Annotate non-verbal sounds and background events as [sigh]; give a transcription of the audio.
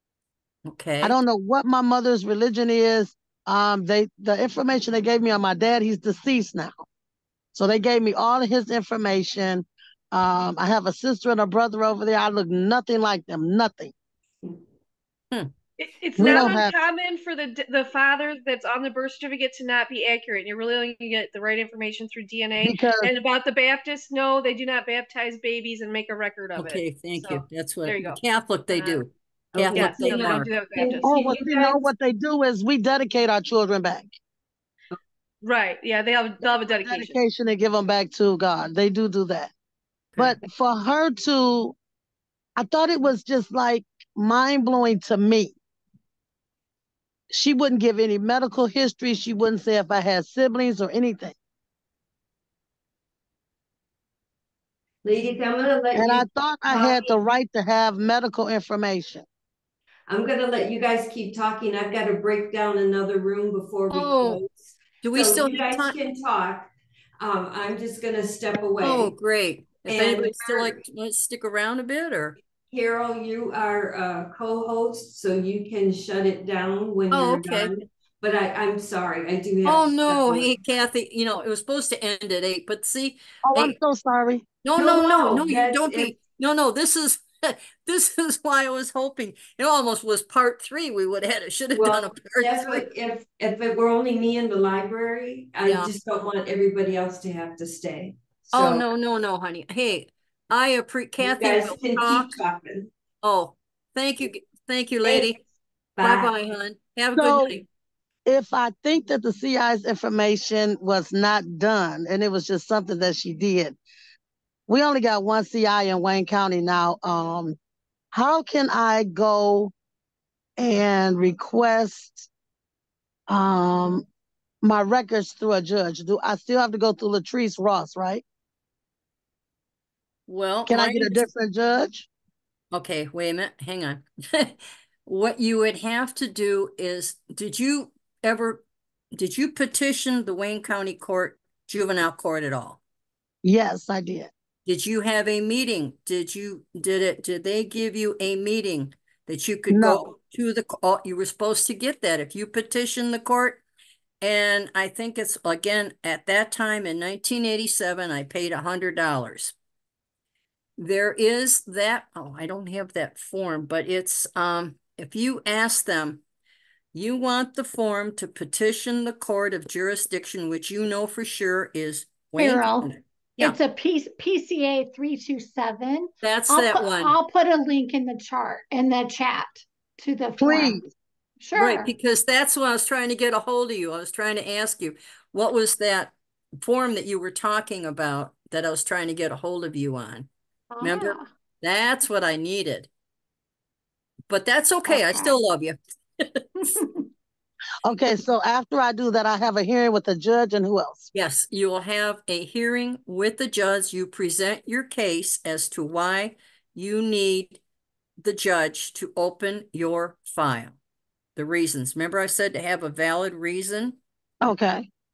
Okay. I don't know what my mother's religion is. Um, they the information they gave me on my dad, he's deceased now. So they gave me all of his information. Um, I have a sister and a brother over there. I look nothing like them, nothing. It, it's We not don't have- uncommon for the the father that's on the birth certificate to not be accurate. You're really only gonna get the right information through DNA. Because And about the Baptists, no, they do not baptize babies and make a record of Okay, it. Okay, thank So, you. That's what, there you go. Catholic they Uh, do. Catholic Yes, they no, they don't are. do that with Baptists. oh, Can well, you see, no, what they do is we dedicate our children back. Right. Yeah, they have they'll have a dedication. Dedication and give them back to God. They do do that. But for her to, I thought it was just like mind blowing to me. She wouldn't give any medical history. She wouldn't say if I had siblings or anything. Ladies, I'm gonna let And I you, thought I had the right to have medical information. I'm gonna let you guys keep talking. I've got to break down another room before we Oh, close. Do we So still you have guys time? can talk. Um, I'm just gonna step away. Oh, great. If And anybody still like, want to stick around a bit or? Carol, you are a co-host, so you can shut it down when Oh, you're okay. done. But I, I'm sorry, I do have. Oh, no, away. hey Kathy, you know, it was supposed to end at eight, but see, Oh, I'm so sorry. no, No, no, no, no, no, you don't be, no, no, this is, [laughs] this is why I was hoping. It almost was part three we would have had. It should have done a part That's three. what, if, if it were only me in the library, I Yeah. just don't want everybody else to have to stay. Oh, no, no, no, honey. Hey, I appre, You Kathy guys will can talk. keep talking. Oh, thank you, thank you, lady. Bye. Bye-bye, hon. Have a So- good night. If I think that the CI's information was not done and it was just something that she did, we only got one CI in Wayne County now. Um, how can I go and request um my records through a judge? Do I still have to go through Latrice Ross, right? Well. Can I get a different judge? Okay, wait a minute, hang on. [laughs] What you would have to do is, did you ever, did you petition the Wayne County Court, juvenile court at all? Yes, I did. Did you have a meeting? Did you, did it, did they give you a meeting that you could No. go to the, co- oh, you were supposed to get that if you petition the court. And I think it's, again, at that time in nineteen eighty-seven, I paid a hundred dollars. There is that, oh, I don't have that form, but it's, um, if you ask them, you want the form to petition the court of jurisdiction, which you know for sure is Wayne County. Yeah. It's a P- PCA three two seven. That's I'll that put, one. I'll put a link in the chart, in the chat to the form. Please. Sure. Right, because that's what I was trying to get a hold of you. I was trying to ask you, what was that form that you were talking about that I was trying to get a hold of you on? Remember? Ah, That's what I needed. But that's okay. I still love you. [laughs] Okay, so after I do that, I have a hearing with the judge and who else? Yes, you will have a hearing with the judge. You present your case as to why you need the judge to open your file. The reasons. Remember I said to have a valid reason? Okay,